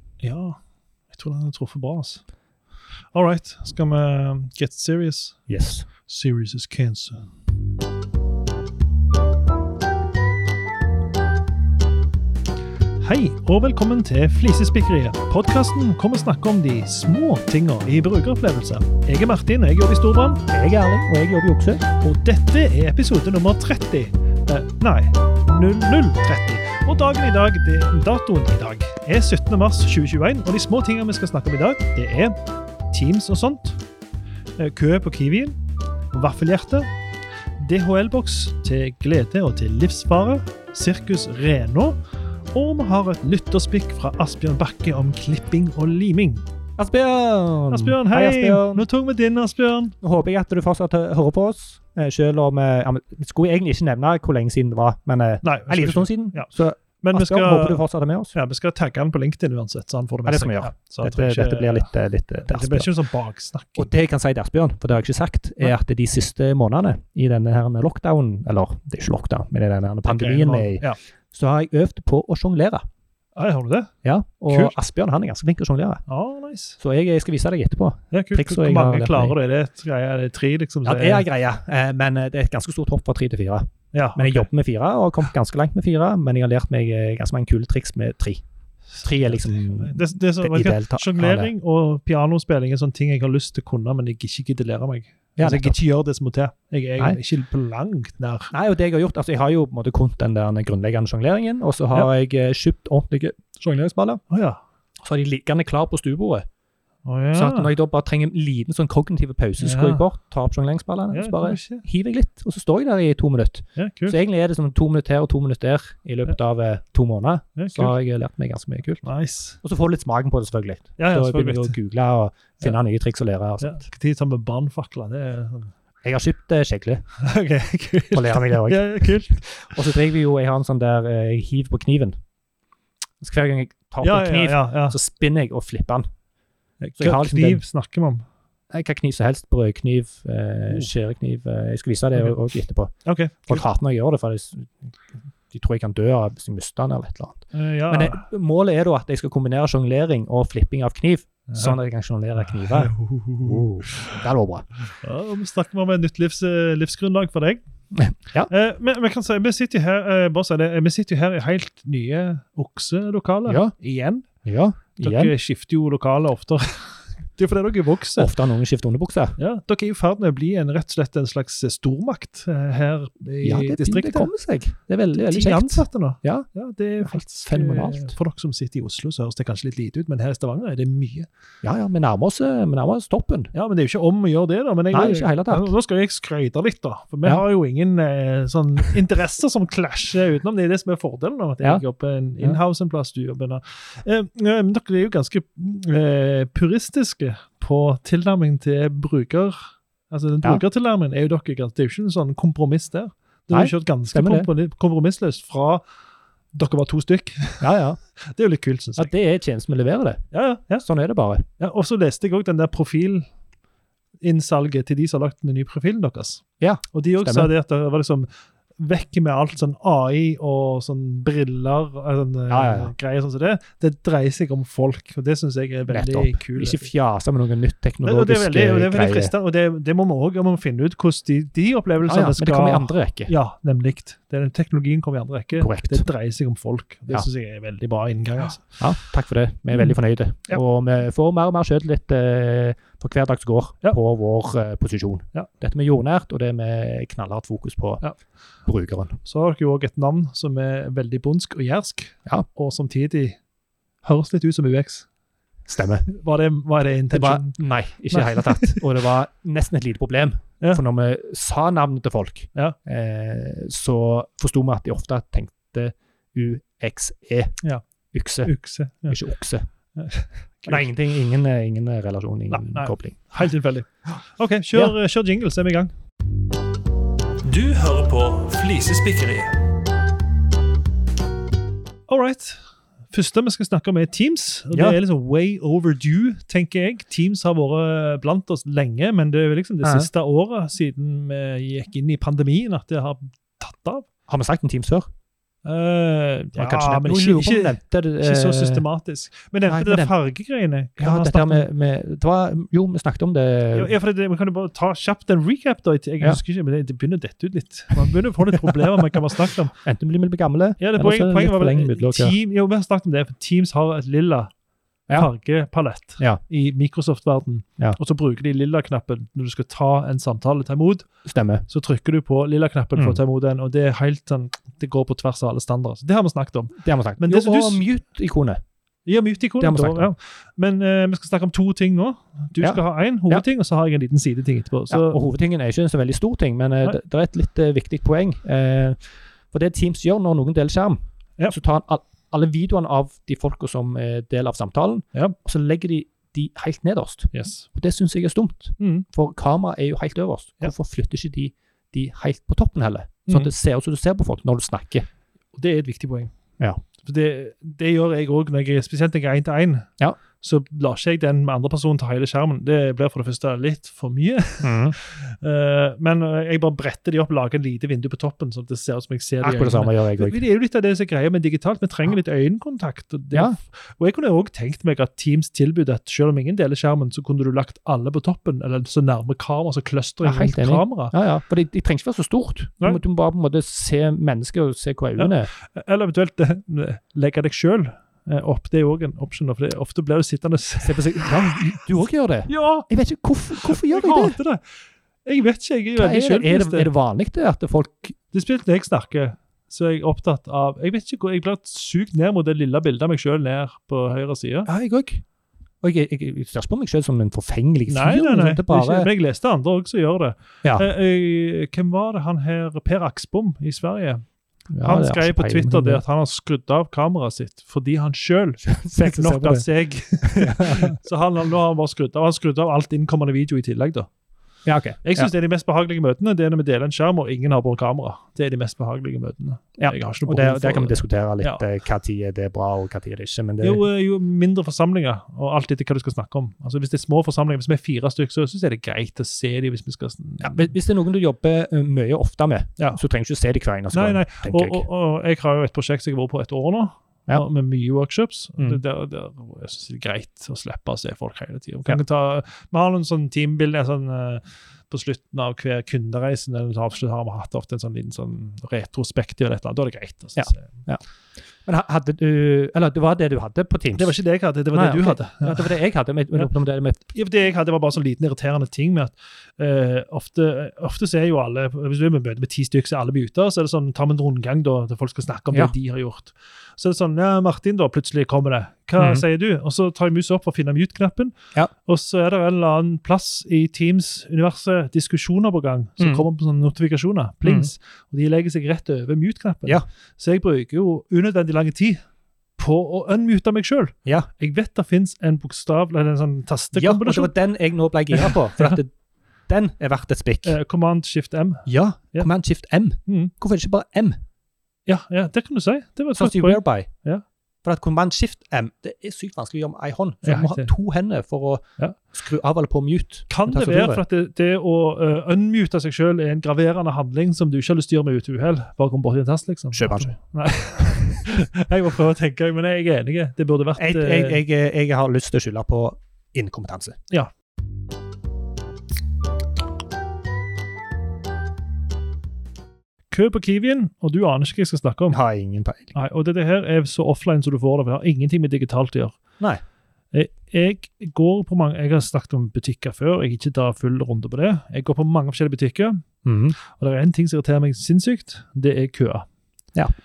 Ja, jeg tror den har truffet bra, altså. All right, skal vi um, get serious? Yes. Serious is cancer. Hei, og velkommen til Flisespikkeriet. Podkasten kommer snakke om de små tinga i brukeropplevelse. Jeg er Martin, jeg jobber i Storbrann. Jeg er Erling, og jeg jobber i Okse. Og dette er episode nummer 30. Eh, nei, 0030. Og dagen i dag, det, datoen i dag, er 17. mars 2021. Og de små tingene vi skal snakke om i dag, det er Teams og sånt, eh, kø på Kiwien, vaffelhjerte, DHL-boks til glede og til livsfare, Sirkus Renå, og vi har et lytterspikk fra Asbjørn Bakke om klipping og liming. Asbjørn! Asbjørn, hei! Asbjørn. Nå tok vi din, Asbjørn. Nå håper jeg at du fortsatt hører på oss. eh, Selv om eh, ja, men Vi skulle egentlig ikke nevne hvor lenge siden det var, men eh, Nei, en liten stund siden. Ja. Så men vi Asbjørn, skal håper du fortsatt er med oss. Ja, Vi skal tagge han på LinkedIn uansett, så han får det Ja, med det skal vi gjøre. så han Dette, trenger ikke- dette blir litt, eh, litt eh, til Det blir Asbjørn. ikke sånn baksnakking. Og det jeg kan si til Asbjørn, for det har jeg ikke sagt, er at de siste månedene i denne her lockdown, eller det er ikke lockdown, men i denne her pandemien vi er i, Ja. så har jeg øvd på å sjonglere. Ja, har du det? Ja, og Kult. Asbjørn han er ganske flink til å sjonglere. Ja, nice. Så jeg, jeg skal vise deg etterpå. Det er kult. Triks Hvor og jeg har mange lært klarer du? Er det et greie? Er det tre, liksom? Ja, så det er en greie, eh, men eh, det er et ganske stort hopp fra tre til fire. ja, Men jeg ok. jobber med fire, og har kommet ganske langt med fire. Men jeg har lært meg eh, ganske mange kule triks med tre. Tre er liksom det, det er så, det vet du hva? ideelt ta- Sjonglering og pianospilling er sånne ting jeg har lyst til å kunne, men jeg ikke gidder lære meg. Ja, altså, jeg nettopp. gidder ikke gjøre det som må til. Jeg er Nei. ikke på langt nær. Nei, og det jeg har gjort, altså jeg har jo på en måte kunnet den der grunnleggende sjongleringen, og så har jeg eh, kjøpt ordentlige sjongleringsballer. Å ja. Så har de liggende klar på stuebordet. Å ja. Så at når jeg da bare trenger en liten sånn kognitiv pause, så Ja. går jeg bort, tar opp sjongleringsballene, ja, og så bare kanskje. hiver jeg litt, og så står jeg der i to minutter. Ja, Så kult. egentlig er det sånn to minutter her og to minutter der i løpet av eh, to måneder. Ja, Så kult. har jeg eh, lært meg ganske mye kult. Nice. Og så får du litt smaken på det, selvfølgelig. Ja, ja, da begynner jeg å selvfølgelig. google og finne nye triks å lære. Altså. Ja, Tid sammen med brannfakler, det er sånn. Jeg har kjøpt eh, skjegle OK, kult. for å lære meg det òg. Ja, ja, kult. Og så driver vi jo, jeg har en sånn der eh, jeg hiver på kniven. Så hver gang jeg tar på en kniv, ja, ja. så spinner jeg og flipper den. Så jeg har Hva liksom kniv den- snakker vi om? Jeg kan kniv som helst. Brødkniv, eh, Oh. skjærekniv eh, Jeg skal vise deg det Ok. òg etterpå. Ok. Folk hater når jeg gjør det, for de, s- de tror jeg kan dø av hvis jeg mister den eller et eller annet. Eh, ja. Men eh, målet er da at jeg skal kombinere sjonglering og flipping av kniv, Ja. sånn at jeg kan sjonglere kniver. Oh, det hadde vært bra. Ja, og vi snakker om et nytt livs, eh, livsgrunnlag for deg. Ja. Eh, men vi kan si, vi sitter jo her, eh, bare si det, vi sitter jo her i helt nye okselokaler. Ja. Igjen. Ja, Dere igjen. skifter jo lokale oftere. Det er fordi dere vokser. Ofte har noen skifter underbukse. Ja, dere er i ferd med å bli en, rett og slett en slags stormakt eh, her i Ja, det, det distriktet. kommer seg. Det er veldig, veldig Ti kjekt. ansatte nå. Ja. det er er helt faktisk, fenomenalt. eh, For dere som sitter i Oslo, så høres det kanskje litt lite ut, men her i Stavanger er det mye. Ja, ja, vi nærmer oss, eh, vi nærmer oss toppen. Ja, men det er jo ikke om å gjøre det, da. Men jeg, Nei, ikke i hele Ja, tatt. Nå skal jeg skryte litt, da. For vi Ja. har jo ingen eh, sånn interesser som klasjer utenom. Det er det som er fordelen av at jeg Ja. jobber en inhouse en plass, du jobber en annen. Eh, eh, men dere er jo ganske eh, puristiske på tilnærming til bruker... Altså den Ja. brukertilnærmingen er jo dere ganske Det er jo ikke en sånn kompromiss der. Det har Nei, jo kjørt ganske stemmer det. kompromi- kompromissløst fra dere var to stykk. Ja, ja. Det er jo litt kult, syns ja jeg. det er tjenesten vi leverer det. Ja, ja, ja. Sånn er det bare. Ja, og så leste jeg òg den der profilinnsalget til de som har lagt den nye profilen deres. Ja, og de òg sa stemmer. det at det var liksom Vekk med alt sånn AI og sånn briller og sånn eh, Ja, ja, ja. greier sånn som det. Det dreier seg om folk, og det syns jeg er veldig Nettopp. kult. Ikke fjase med noen nytt Nei, og det er teknologisk veldig, og det eh, er veldig greie. fristende, og det, det må vi òg finne ut hvordan de, de Ja, Ah, ja, opplevelsene men det kommer i skal andre rekke. Ja, nemlig. Det er den teknologien kommer i andre rekke. Korrekt. Det dreier seg om folk. Det Ja. syns jeg er veldig bra inngang. altså. Ja, takk for det. Vi er veldig fornøyde. Mm. Ja. Og vi får mer og mer selvtillit eh, for hver dag som går Ja. på vår eh, posisjon. Ja. Dette med jordnært, og det med knallhardt fokus på Ja. brukeren. så har dere jo òg et navn som er veldig bondsk og jærsk, Ja. og samtidig høres litt ut som UX. Stemmer. Var det, var det Det var, intensjonen? nei, ikke i Nei. det hele tatt. Og det var nesten et lite problem. Ja. For når vi sa navnet til folk, Ja. eh, så forsto vi at de ofte tenkte UXE. Ja. Ukse, Ukse. Ja. ikke okse. Nei. Det er ingenting, ingen, ingen relasjon, ingen Nei, nei. kobling. Helt tilfeldig. OK, kjør, eh, kjør jingle, så er vi i gang. Du hører på Flisespikkeriet. All right. første vi skal snakke om, er Teams. og Det Ja. er liksom way overdue, tenker jeg. Teams har vært eh, blant oss lenge, men det er liksom det Ja. siste året siden vi gikk inn i pandemien at det har tatt av. Har vi sagt en Teams før? Eh, Man kan ikke nevne- men Jo, jeg ikke, lurer på om vi ikke, nevnte det, ikke så eh, systematisk. Men nevnte Nei, det men der den- fargegreiene. Kan Ja, man dette snakke her om- med, med det var, Jo, vi snakket om det. Ja, ja, for det, man kan jo bare ta kjapt en recap. da. Jeg Ja. husker ikke, men det, det begynner å dette ut litt. Man begynner å få litt problemer med hva man snakker om. Enten blir vi gamle, Ja, det eller poenget, så er det poenget litt var for vel lenge mellom hver. team, jo, vi har snakket om det, for Teams har et lilla Ja. fargepalett Ja. i Microsoft-verden. Ja. Og så bruker de lilla-knappen når du skal ta en samtale, ta imot. Stemmer. Så trykker du på lilla-knappen for Mm. å ta imot den, og det er helt sånn, det går på tvers av alle standarder. Så det har vi snakket om. Det har vi sagt. Men jo, det som du og s- mute-ikonet. Ja, mute-ikonet, Det har vi da, snakket om. Ja. Men eh, vi skal snakke om to ting nå. Du Ja. skal ha én hovedting, og så har jeg en liten sideting etterpå. Ja, Så, og hovedtingen er ikke en så veldig stor ting, men eh, Nei. det, det er et litt eh, viktig poeng. Eh, for det Teams gjør når noen deler skjerm, Ja. så tar han all, alle videoene av de folka som er del av samtalen, Ja. og så legger de de helt nederst. yes. Og det syns jeg er stumt, Mm. for kameraet er jo helt øverst. Ja. Hvorfor flytter ikke de de helt på toppen heller? Sånn Mhm. at det ser ut som du ser på folk når du snakker. Og det er et viktig poeng. Ja. For det, det gjør jeg òg, spesielt når jeg er én til én. Ja. Så lar ikke jeg den med andre personen ta hele skjermen. Det blir for det første litt for mye. Eh, men eh, jeg bare bretter de opp, lager et lite vindu på toppen, sånn at det ser ut som jeg ser de Akkurat det samme gjør jeg Det òg. det er jo litt av det som er greia med digitalt. Vi trenger litt øyekontakt. Og, det, Ja. og jeg kunne òg tenkt meg at Teams tilbød at selv om ingen deler skjermen, så kunne du lagt alle på toppen, eller så nærme kamera, så clustring Ja, helt rundt enig. kamera. Ja, ja, for det, det trenger ikke være så stort. Du Nei. må, du må bare på en måte se mennesker og se hvor øynene er. Eller eventuelt eh, legge deg sjøl opp. Det er jo òg en option, for det, ofte blir du sittende Se på seg. Ja, du òg gjør det. Ja! Jeg vet ikke, Hvorfor, hvorfor Jeg gjør de det? hater det. Jeg vet ikke. Jeg er Hva veldig er, det, er, det, er sjølbevisst. det vanlig det at folk Det er spesielt når jeg snakker, så er jeg opptatt av Jeg vet ikke hvor, jeg blir sugd ned mot det lille bildet av meg sjøl ned på høyre side. Ja, jeg òg. Og jeg, jeg, jeg ser ikke på meg selv som en forfengelig fyr. Nei, nei, men nei. Det Det er bare, ikke, men jeg leste andre òg som gjør det. Ja. Eh, eh, hvem var det han her Per Aksbom i Sverige? Ja, han det er skrev altså på peiling, Twitter men det at han har skrudd av kameraet sitt fordi han sjøl fikk Så ser nok altså. vi av det. seg. så han, nå har han bare skrudd av. Han skrudde av alt innkommende video i tillegg, da. Ja, ok. Jeg syns det er de mest behagelige møtene det er når vi deler en skjerm og ingen har på kamera. Det er de mest behagelige møtene. Ja, Jeg har ikke ja. noe Og der, behov der for kan vi det. diskutere litt Ja. eh, hva tid er det bra, og hva tid er det ikke. Men det, Jo, eh, jo mindre forsamlinger, og alt etter hva du skal snakke om. Altså Hvis det er små forsamlinger, hvis vi er fire stykker, så syns jeg det er greit å se dem. hvis vi skal... sn- ja, hvis hvis det er noen du jobber eh, mye ofte med, Ja. så trenger du ikke se det hver eneste Nei, gang. nei. Og, tenker og, jeg. og jeg har jo et prosjekt som jeg har vært på et år nå, Ja. og med mye workshops. og Mm. Det, der, der, jeg synes det er greit å slippe å se folk hele tida. Vi, kan ta, vi har noen sånn teambilde en sånn, eh, på slutten av hver kundereise. Når vi avslutter, har vi hatt ofte en sånn liten sånn retrospektiv. eller et eller annet. Da er det greit. å Ja. se. Men ha- hadde du Eller det var det du hadde på Teams? Det var ikke det jeg hadde, det var Nei, det du ok. hadde. ja, det, var det jeg hadde. men jeg lurer på om det er med, Ja, for Det jeg hadde var bare sånn liten irriterende ting med at eh, ofte, ofte så er jo alle Hvis du er med møte med ti stykker, så er alle muta. Så er det sånn, tar vi en rundgang da, der folk skal snakke om Ja. det de har gjort. Så er det sånn Ja, Martin, da. Plutselig kommer det. Hva Mhm. sier du? Og så tar jeg musa opp for å finne mute-knappen. Ja. Og så er det en eller annen plass i Teams-universet diskusjoner på gang som Mhm. kommer på sånne notifikasjoner. Plings. Og de legger seg rett over mute-knappen. Ja. Så jeg bruker jo unødvendig lang tid på å unmute meg sjøl. ja. Jeg vet det fins en bokstav eller en sånn ja, og det tastekombinasjon. var den jeg nå ble gira på. For at det, den er verdt et spikk. Eh, Command Shift M. Ja. Ja. Command Shift M. Mm. Hvorfor er det ikke bare M? Ja, ja, det kan du si. Det var et Sånn godt som i poeng. Whereby. Ja. For at Command Shift M det er sykt vanskelig å gjøre med ei hånd. Så Ja, du må ha riktig. to hender for å Ja. skru av eller på mute. Kan med det være tastaturet. for at det, det å eh, unmute seg sjøl er en graverende handling som du ikke har lyst til å gjøre med ut i uhell? Bare kom borti en tast, liksom? Kjøp den ikke. Nei. jeg må prøve å tenke, men jeg er enig. Det burde vært Jeg, eh, jeg, jeg, jeg har lyst til å skylde på inkompetanse. kø på Kiwien, og du aner ikke hva jeg skal snakke om. Jeg har ingen peiling. Nei, og dette her er så offline som du får det. for Det har ingenting med digitalt å gjøre. Nei. Jeg, jeg går på mange, jeg har snakket om butikker før, jeg er ikke tar full runde på det. Jeg går på mange forskjellige butikker, Mhm. og det er en ting som irriterer meg sinnssykt, det er køer. Ja.